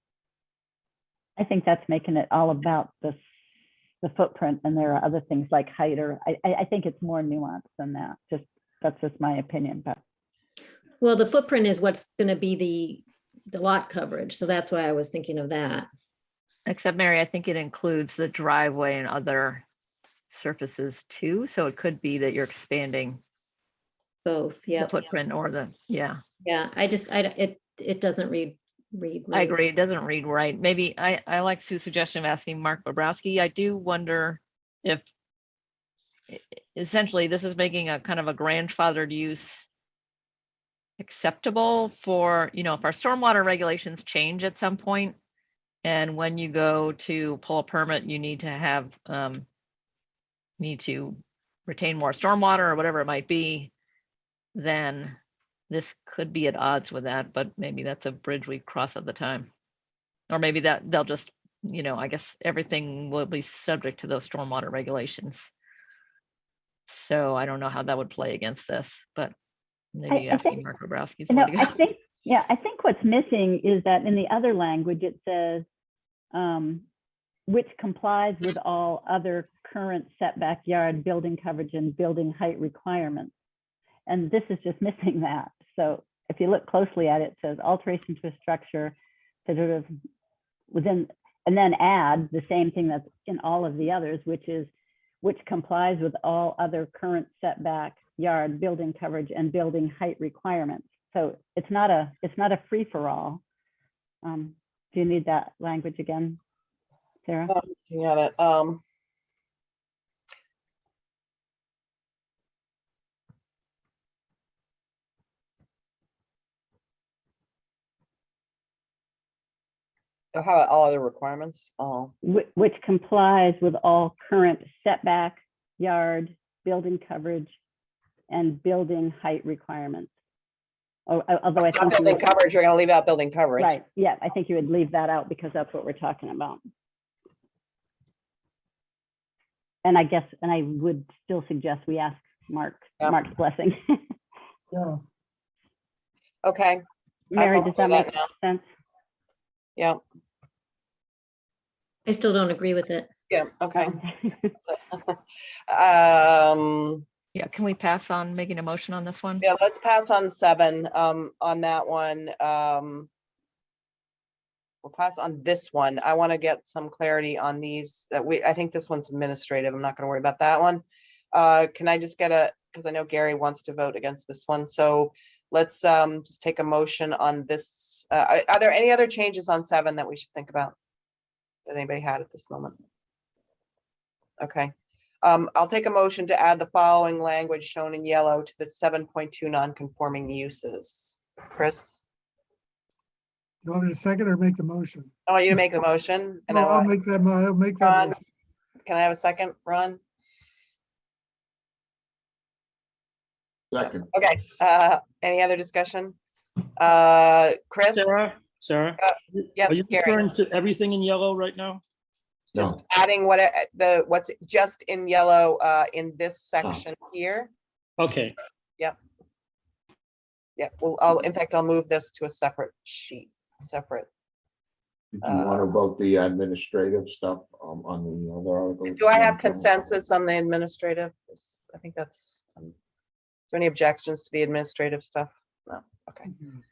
I think that's making it all about the, the footprint and there are other things like height or, I, I, I think it's more nuanced than that. Just, that's just my opinion, but well, the footprint is what's gonna be the, the lot coverage, so that's why I was thinking of that. Except Mary, I think it includes the driveway and other surfaces too, so it could be that you're expanding Both, the yeah, footprint or the, yeah. yeah, I just, I, it, it doesn't read, read. I right. agree, it doesn't read right. Maybe I, I like Sue's suggestion of asking Mark Bobrowski. I do wonder if e- essentially this is making a kind of a grandfathered use acceptable for, you know, if our stormwater regulations change at some point, and when you go to pull a permit, you need to have, um, need to retain more stormwater or whatever it might be, then this could be at odds with that, but maybe that's a bridge we cross at the time. Or maybe that they'll just, you know, I guess everything will be subject to those stormwater regulations. So I don't know how that would play against this, but I- maybe I asking think- Mark Bobrowski's. You know, way to go. I think, yeah, I think what's missing is that in the other language, it says, um, which complies with all other current setback yard building coverage and building height requirements. And this is just missing that. So if you look closely at it, it says alteration to a structure to sort of within, and then add the same thing that's in all of the others, which is which complies with all other current setback, yard, building coverage, and building height requirements. So it's not a, it's not a free-for-all. Um, Do you need that language again, Sarah? Uh, Looking at it, um. oh, How about all other requirements? Oh, Whi- Which complies with all current setback, yard, building coverage, and building height requirements. Oh, al- Although I not think, you building would- coverage, you're gonna leave out building coverage. right, yeah, I think you would leave that out because that's what we're talking about. And I guess, and I would still suggest we ask Mark, Yeah. Mark's blessing. Okay, Mary, vote does that for that make now. sense? yeah, I still don't agree with it. yeah, okay. Um, Yeah, can we pass on making a motion on this one? yeah, let's pass on seven, um, on that one, um. We'll pass on this one. I want to get some clarity on these that we, I think this one's administrative. I'm not gonna worry about that one. Uh, can I just get a, because I know Gary wants to vote against this one, so let's, um, just take a motion on this. Uh, are- are there any other changes on seven that we should think about? That anybody had at this moment? Okay, um, I'll take a motion to add the following language shown in yellow to the seven point two non-conforming uses. Chris, You want me to second or make the motion? I want you to make the motion. and I Well, I'll want- make that, mo- I'll make Ron, that. motion. Can I have a second, Ron? Second. Okay, uh, any other discussion? Uh, Chris? Sarah, Sarah? Uh, Yes, Are you Gary, referring to everything in yellow right now? No, adding what, uh, the, what's just in yellow, uh, in this section here? Okay, Yeah, well, I'll, in fact, I'll move this to a separate sheet, separate. if you uh, want to vote the administrative stuff um, on the other article. Do I have consensus on the administrative? Is- I think that's, um, is there any objections to the administrative stuff? No, okay.